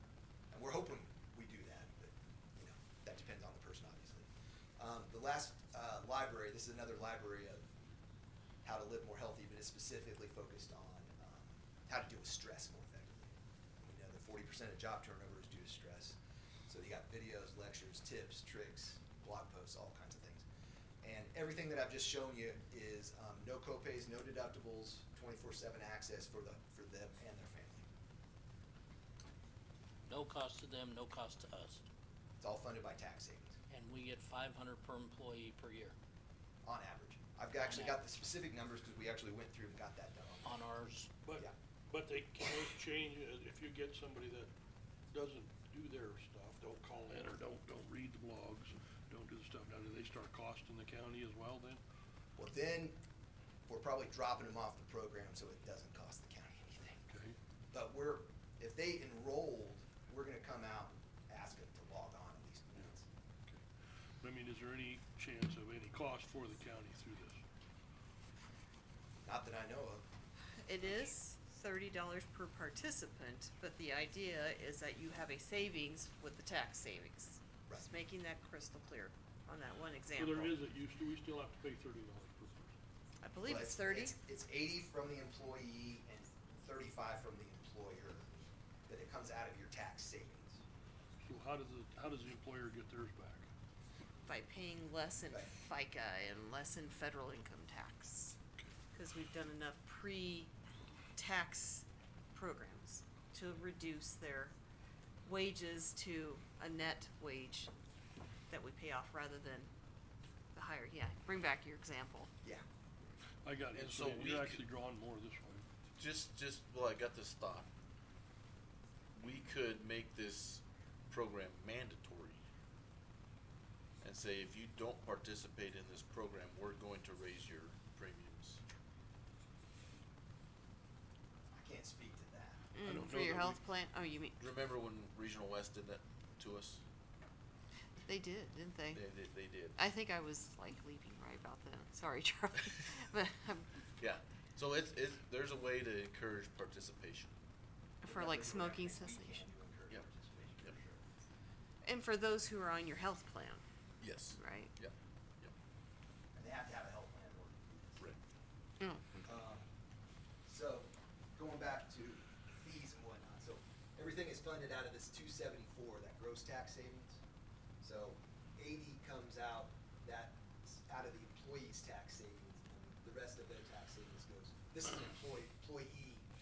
Um, last uh, library, this is another library of how to live more healthy, but it's specifically focused on um, how to deal with stress more effectively. We know that forty percent of job turnover is due to stress, so you got videos, lectures, tips, tricks, blog posts, all kinds of things. And everything that I've just shown you is um, no copays, no deductibles, twenty-four seven access for the for them and their family. No cost to them, no cost to us, It's all funded by tax savings. and we get five hundred per employee per year on average. I've got- actually got the specific numbers because we actually went through and got that done. on ours. But, Yeah. but they can always change, it. if you get somebody that doesn't do their stuff, don't call in or don't, don't read the blogs, don't do the stuff, now do they start costing the county as well then? Well, then, we're probably dropping them off the program so it doesn't cost the county anything. Okay, But we're, if they enrolled, we're gonna come out and ask them to log on at least once. okay. I mean, is there any chance of any cost for the county through this? Not that I know of. It is thirty dollars per participant, but the idea is that you have a savings with the tax savings. Just Right. making that crystal clear on that one Well, example. there is, it used to, we still have to pay thirty dollars per person. I believe Well, it's thirty. It's eighty from the employee and thirty-five from the employer, that it comes out of your tax savings. So how does the, how does the employer get theirs back? by paying less in Right. FICA and less in federal income tax. Cause we've done enough pre-tax programs to reduce their wages to a net wage that we pay off rather than the higher, yeah, bring back your example. Yeah. I got it, And so so we you're could- actually drawing more this way. just just well I got this thought. We could make this program mandatory and say if you don't participate in this program, we're going to raise your premiums. I can't speak to that. I don't Mm, for know your that we- health plan, oh, you mean, Remember when Regional West did that to us? they did, didn't They they? they, they did. I think I was like leaving right about then, sorry Charlie, but um, Yeah. So it's it's there's a way to encourage participation. for There's like nothing we're gonna smoking do. We can't cessation. do encourage Yep. participation, for Yep. sure. And for those who are on your health plan, Yes. right? Yeah. And they have to have a health plan in order to do this. Right. Mm. Um, So, going back to fees and whatnot, so everything is funded out of this two seventy-four, that gross tax savings. So eighty comes out, that's out of the employee's tax savings, and the rest of their tax savings goes, this is employee, employee.